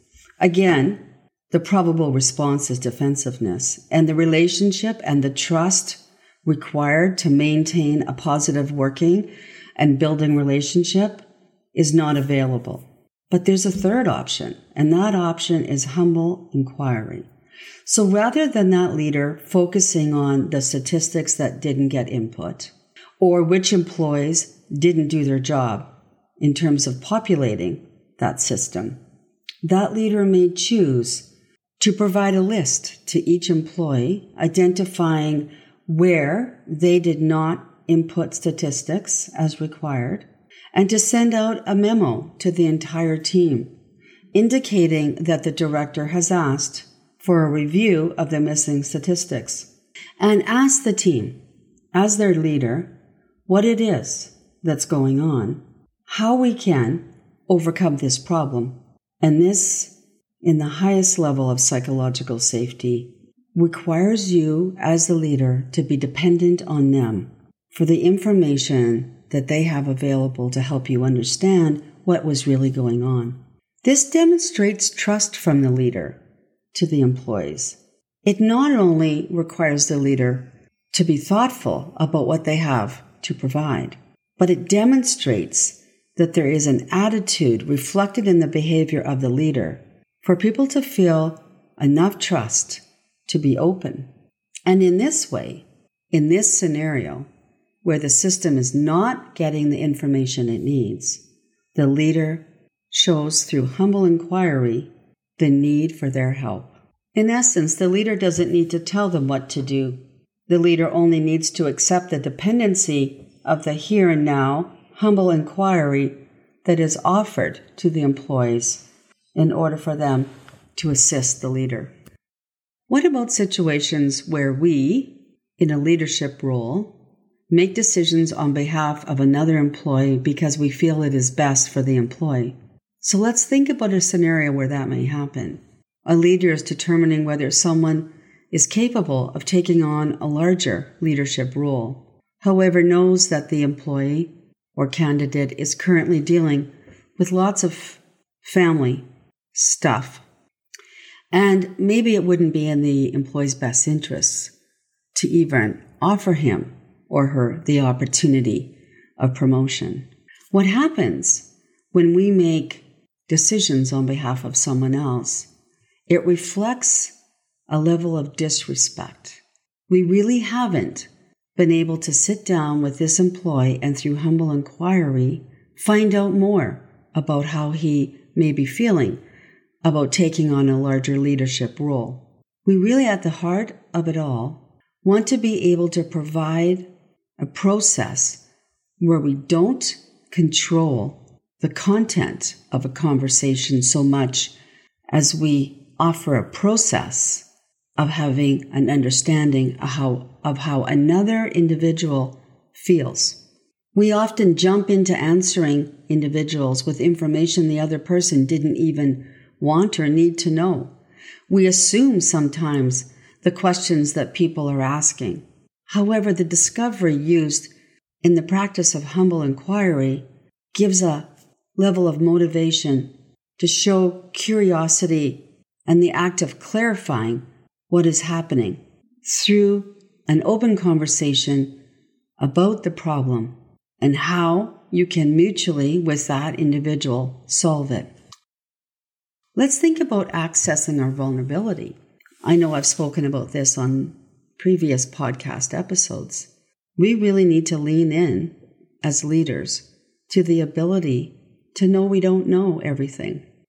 Again, the probable response is defensiveness, and the relationship and the trust required to maintain a positive working and building relationship is not available. But there's a third option, and that option is humble inquiry. So rather than that leader focusing on the statistics that didn't get input or which employees didn't do their job in terms of populating that system, that leader may choose to provide a list to each employee identifying where they did not input statistics as required and to send out a memo to the entire team indicating that the director has asked for a review of the missing statistics and ask the team as their leader what it is that's going on, how we can overcome this problem. And this in the highest level of psychological safety requires you as the leader to be dependent on them for the information that they have available to help you understand what was really going on. This demonstrates trust from the leader to the employees. It not only requires the leader to be thoughtful about what they have to provide, but it demonstrates that there is an attitude reflected in the behavior of the leader for people to feel enough trust to be open. And in this way, in this scenario, where the system is not getting the information it needs, the leader shows through humble inquiry the need for their help. In essence, the leader doesn't need to tell them what to do. The leader only needs to accept the dependency of the here and now humble inquiry that is offered to the employees in order for them to assist the leader. What about situations where we, in a leadership role, make decisions on behalf of another employee because we feel it is best for the employee? So let's think about a scenario where that may happen. A leader is determining whether someone is capable of taking on a larger leadership role, however, knows that the employee or candidate is currently dealing with lots of family stuff. And maybe it wouldn't be in the employee's best interests to even offer him or her the opportunity of promotion. What happens when we make decisions on behalf of someone else? It reflects a level of disrespect. We really haven't been able to sit down with this employee and through humble inquiry find out more about how he may be feeling about taking on a larger leadership role. We really, at the heart of it all, want to be able to provide a process where we don't control the content of a conversation so much as we offer a process of having an understanding of how, of how another individual feels. We often jump into answering individuals with information the other person didn't even want or need to know. We assume sometimes the questions that people are asking. However, the discovery used in the practice of humble inquiry gives a level of motivation to show curiosity and the act of clarifying what is happening through an open conversation about the problem and how you can mutually, with that individual, solve it. Let's think about accessing our vulnerability. I know I've spoken about this on previous podcast episodes. We really need to lean in as leaders to the ability to know we don't know everything.